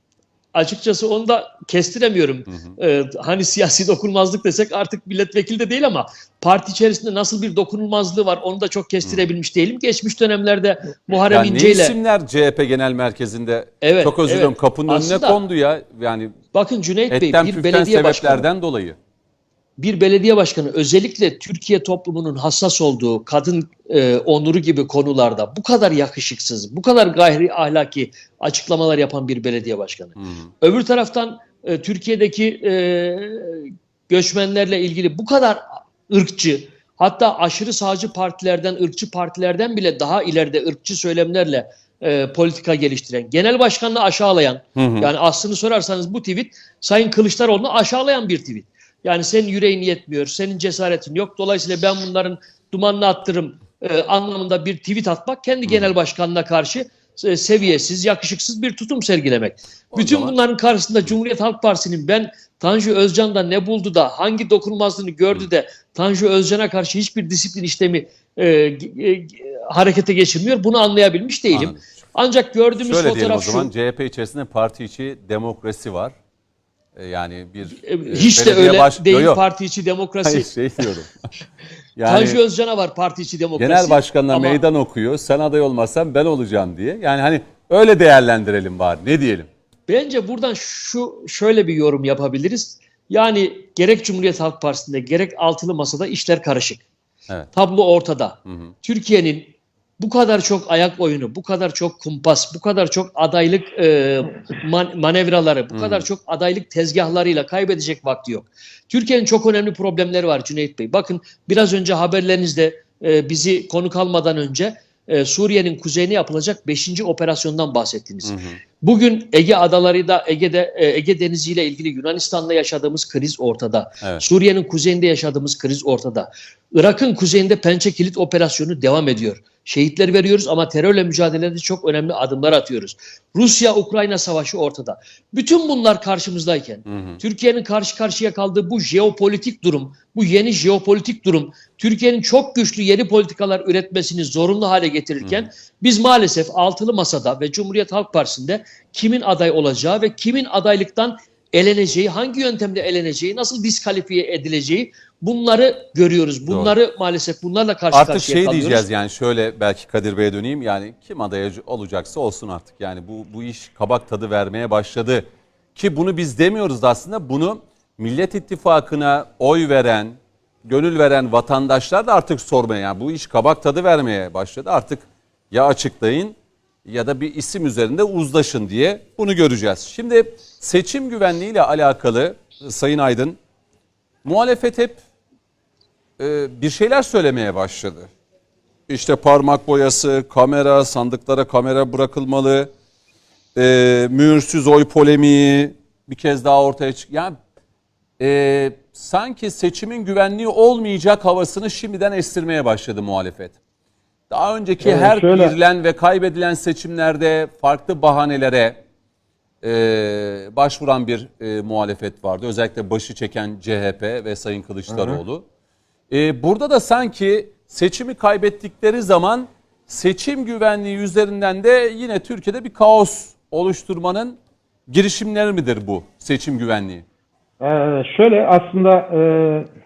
açıkçası onu da kestiremiyorum. Ee, hani siyasi dokunulmazlık desek artık milletvekili de değil ama parti içerisinde nasıl bir dokunulmazlığı var onu da çok kestirebilmiş değilim. Geçmiş dönemlerde Muharrem Yani İnce ile isimler CHP Genel Merkezi'nde Evet, çok özür evet. kapının önüne Aslında- kondu ya yani bakın Cüneyt Bey bir belediye başkanı dolayı. Bir belediye başkanı özellikle Türkiye toplumunun hassas olduğu kadın e, onuru gibi konularda bu kadar yakışıksız, bu kadar gayri ahlaki açıklamalar yapan bir belediye başkanı. Öbür taraftan e, Türkiye'deki e, göçmenlerle ilgili bu kadar ırkçı hatta aşırı sağcı partilerden, ırkçı partilerden bile daha ileride ırkçı söylemlerle e, politika geliştiren, genel başkanını aşağılayan, yani aslını sorarsanız bu tweet Sayın Kılıçdaroğlu'nu aşağılayan bir tweet. Yani senin yüreğin yetmiyor, senin cesaretin yok. Dolayısıyla ben bunların dumanını attırım e, anlamında bir tweet atmak kendi genel başkanına karşı e, seviyesiz, yakışıksız bir tutum sergilemek. O Bütün zaman- bunların karşısında Cumhuriyet Halk Partisi'nin ben Tanju Özcan'da ne buldu da hangi dokunulmazlığını gördü de Tanju Özcan'a karşı hiçbir disiplin işlemi e, e, harekete geçirmiyor. Bunu anlayabilmiş değilim. Anladım. Ancak gördüğümüz Şöyle diyelim o fotoğraf zaman şu. CHP içerisinde parti içi demokrasi var. E, Yani bir e, e, Hiç de öyle baş- değil Yo, yo. parti içi demokrasi. Hayır şey diyorum. Yani Tanju Özcan'a var parti içi demokrasi. genel başkanla Ama meydan okuyor. Sen aday olmazsan ben olacağım diye. Yani hani öyle değerlendirelim bari. Ne diyelim? Bence buradan şu şöyle bir yorum yapabiliriz. Yani gerek Cumhuriyet Halk Partisi'nde gerek altılı masada işler karışık. Evet. Tablo ortada. Türkiye'nin bu kadar çok ayak oyunu, bu kadar çok kumpas, bu kadar çok adaylık e, man- manevraları, bu kadar çok adaylık tezgahlarıyla kaybedecek vakti yok. Türkiye'nin çok önemli problemleri var Cüneyt Bey. Bakın biraz önce haberlerinizde e, bizi konuk almadan önce e, Suriye'nin kuzeyine yapılacak 5. operasyondan bahsettiniz. Bugün Ege adaları da Ege'de e, Ege Denizi ile ilgili Yunanistan'da yaşadığımız kriz ortada. Evet. Suriye'nin kuzeyinde yaşadığımız kriz ortada. Irak'ın kuzeyinde Pençe Kilit operasyonu devam ediyor. Şehitler veriyoruz ama terörle mücadelede çok önemli adımlar atıyoruz. Rusya-Ukrayna savaşı ortada. Bütün bunlar karşımızdayken Türkiye'nin karşı karşıya kaldığı bu jeopolitik durum, bu yeni jeopolitik durum Türkiye'nin çok güçlü yeni politikalar üretmesini zorunlu hale getirirken biz maalesef altılı masada ve Cumhuriyet Halk Partisi'nde kimin aday olacağı ve kimin adaylıktan eleneceği, hangi yöntemle eleneceği, nasıl diskalifiye edileceği bunları görüyoruz. Bunları maalesef bunlarla karşı Artık karşıya şey kalıyoruz. diyeceğiz yani şöyle belki Kadir Bey'e döneyim yani kim aday olacaksa olsun artık. Yani bu bu iş kabak tadı vermeye başladı. Ki bunu biz demiyoruz da aslında bunu Millet İttifakı'na oy veren, gönül veren vatandaşlar da artık sormaya yani bu iş kabak tadı vermeye başladı. Artık ya açıklayın ya da bir isim üzerinde uzlaşın diye bunu göreceğiz. Şimdi seçim güvenliğiyle alakalı Sayın Aydın muhalefet hep e, bir şeyler söylemeye başladı. İşte parmak boyası, kamera, sandıklara kamera bırakılmalı, e, mühürsüz oy polemiği bir kez daha ortaya çık. Yani e, sanki seçimin güvenliği olmayacak havasını şimdiden estirmeye başladı muhalefet. Daha önceki Evet, her şöyle- girilen ve kaybedilen seçimlerde farklı bahanelere e, başvuran bir e, muhalefet vardı. Özellikle başı çeken CHP ve Sayın Kılıçdaroğlu. E, burada da sanki seçimi kaybettikleri zaman seçim güvenliği üzerinden de yine Türkiye'de bir kaos oluşturmanın girişimleri midir bu seçim güvenliği? Ee, şöyle aslında